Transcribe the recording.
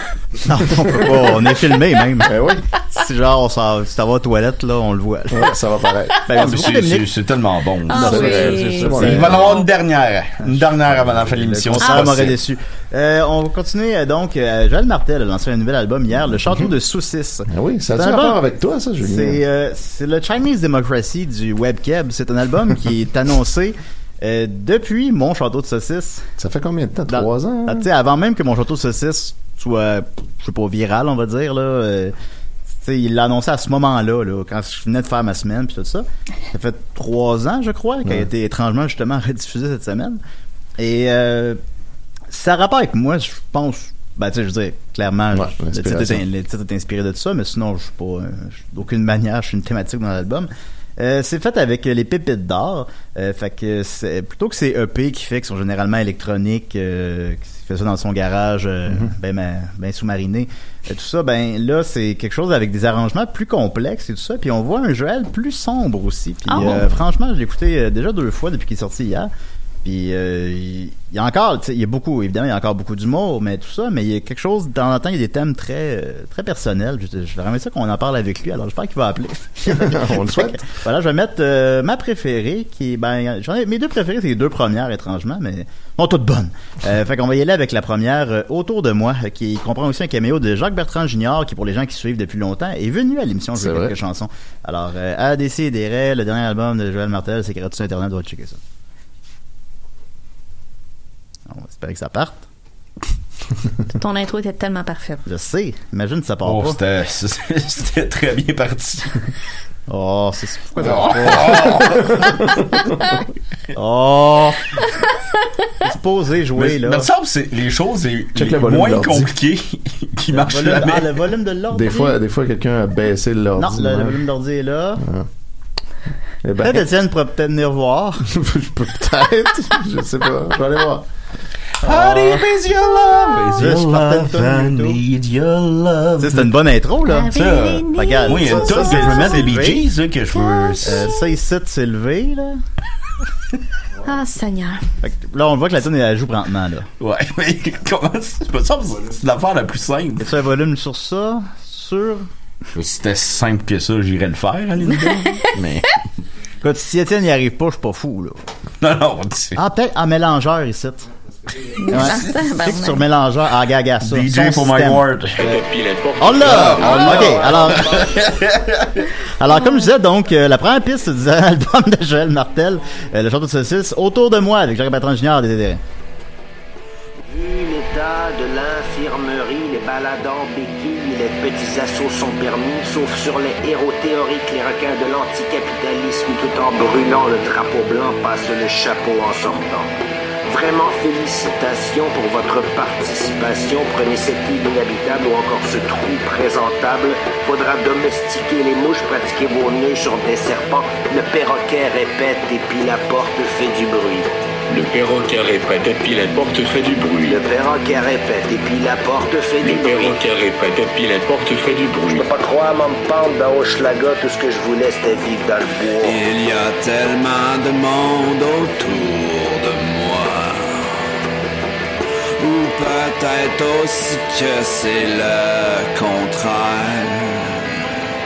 Non, on peut pas. On est filmé même. Ben oui. Si genre, on s'en- si t'en vas aux toilettes, là, on le voit. Ben, ça va paraître. Ah, mais c'est- c'est- c'est tellement bon. Ah C'est- oui. c'est- c'est- Ah. Bon, Il ben, va en avoir une dernière. Une dernière avant la fin de l'émission. l'émission. si Ça m'aurait possible. déçu. Euh, on va continuer euh, donc. euh, Joël Martel a lancé un nouvel album hier, Le Château Mhm. de Saucisse. Ah Ben oui, ça a C'est un du album- rapport avec toi, ça, Julien? C'est euh, c'est le Chinese Democracy du Webkeb. C'est un album qui est annoncé. euh, depuis mon château de saucisse. Ça fait combien de temps? Trois ans? hein? Ah, tu sais, avant même que mon château de saucisse soit, je sais pas, viral, on va dire, là. euh, tu sais, il l'a annoncé à ce moment-là, là, quand je venais de faire ma semaine, puis tout ça. Ça fait trois ans, je crois, qui a Ouais. été étrangement, justement, rediffusé cette semaine. Et euh, ça a rapport avec moi, je pense. Ben, tu sais, je veux dire, clairement, je- le, titre l'inspiration. est, ben, le titre est inspiré de tout ça, mais sinon, je suis pas. euh, je suis d'aucune manière, je suis une thématique dans l'album. Euh, c'est fait avec euh, les pépites d'or. Euh, fait que c'est, plutôt que ces EP qui fait, qui sont généralement électroniques, euh, qui fait ça dans son garage, euh, ben, ben, ben sous-mariné, euh, tout ça, ben là, c'est quelque chose avec des arrangements plus complexes et tout ça. Puis on voit un Joël plus sombre aussi. Puis Ah. euh, franchement, je l'ai écouté euh, déjà deux fois depuis qu'il est sorti hier. Puis euh, il il y a encore, tu sais, il y a beaucoup, évidemment, il y a encore beaucoup d'humour, mais tout ça, mais il y a quelque chose, de temps en temps, il y a des thèmes très, euh, très personnels. Je, je vais aimer ça qu'on en parle avec lui, alors j'espère qu'il va appeler. On le souhaite. voilà, je vais mettre euh, ma préférée, qui est, ben, j'en ai, mes deux préférées, c'est les deux premières, étrangement, mais sont toutes bonnes. Euh, fait qu'on va y aller avec la première, euh, Autour de moi, qui comprend aussi un caméo de Jacques Bertrand Junior, qui pour les gens qui suivent depuis longtemps, est venu à l'émission jouer quelques chansons. Alors, euh, ADC et DRL, le dernier album de Joël Martel, c'est gratuit sur Internet, vous checker ça. On espère que ça parte. Ton intro était tellement parfaite. Je sais. Imagine ça part Oh, pas. c'était- C'était très bien parti. Oh, c'est c'est- pourquoi ça Oh. part pas? Oh! C'est posé jouer, Mais- là. Mais il me semble que c'est les choses les, Check les le volume de moins l'ordi. compliquées qui marchent volume- jamais. ah, le volume de l'ordi. Des fois, des fois quelqu'un a baissé Non, l'ordi. le, le Ouais. volume d'ordi est là. Ah. Eh ben, Peut-être Étienne pourrait peut-être venir voir. je peux peut-être, je sais pas, je vais aller voir. Ah. is your love? Là, je partais une tonne YouTube. Tu sais, C'était une bonne intro, là. Ça, I really regarde, need you. Oui, ça, ça, il y a une tonne que je veux mettre des c'est Bee levé. Gees, là, que je veux- Euh, Ça, ici, c'est levé, là. Ah, Seigneur. Fait que Là, on voit que la tonne, elle joue lentement, là. Ouais, mais comment c'est pas ça? C'est l'affaire la plus simple. C'est un volume sur ça? Sur? Si c'était simple que ça, j'irais le faire, à l'idée. mais. Écoute, si Étienne n'y arrive pas, je suis pas fou, là. Non, non, on dit. Ah, peut-être en mélangeur ici. Ouais. Clique sur mélangeur. Ah, gaga, ça. DJ Son for my système. word. On l'a! On l'a. OK, alors... Alors, comme je disais, donc, euh, la première piste du dernier album de Joël Martel, euh, Le Château de Saucisse, Autour de moi, avec Jacques Bertrand Junior, des Vu l'état de l'infirmerie, les baladants béquilles, les petits assauts sont permis, sauf sur les héros théoriques, les requins de l'anticapitalisme, tout en brûlant le drapeau blanc, passe le chapeau en sortant. Vraiment félicitations pour votre participation. Prenez cette île inhabitable ou encore ce trou présentable. Faudra domestiquer les mouches, pratiquer vos nœuds sur des serpents. Le perroquet répète et puis la porte fait du bruit. Le perroquet répète et puis la porte fait du bruit. Le perroquet répète et puis la porte fait du Le bruit. perroquet répète et puis la porte fait du bruit. Je peux pas croire, m'en pendre dans Hochelaga, tout ce que je voulais c'était vivre dans le bois. Il y a tellement de monde autour de moi. Ou peut-être aussi que c'est le contraire.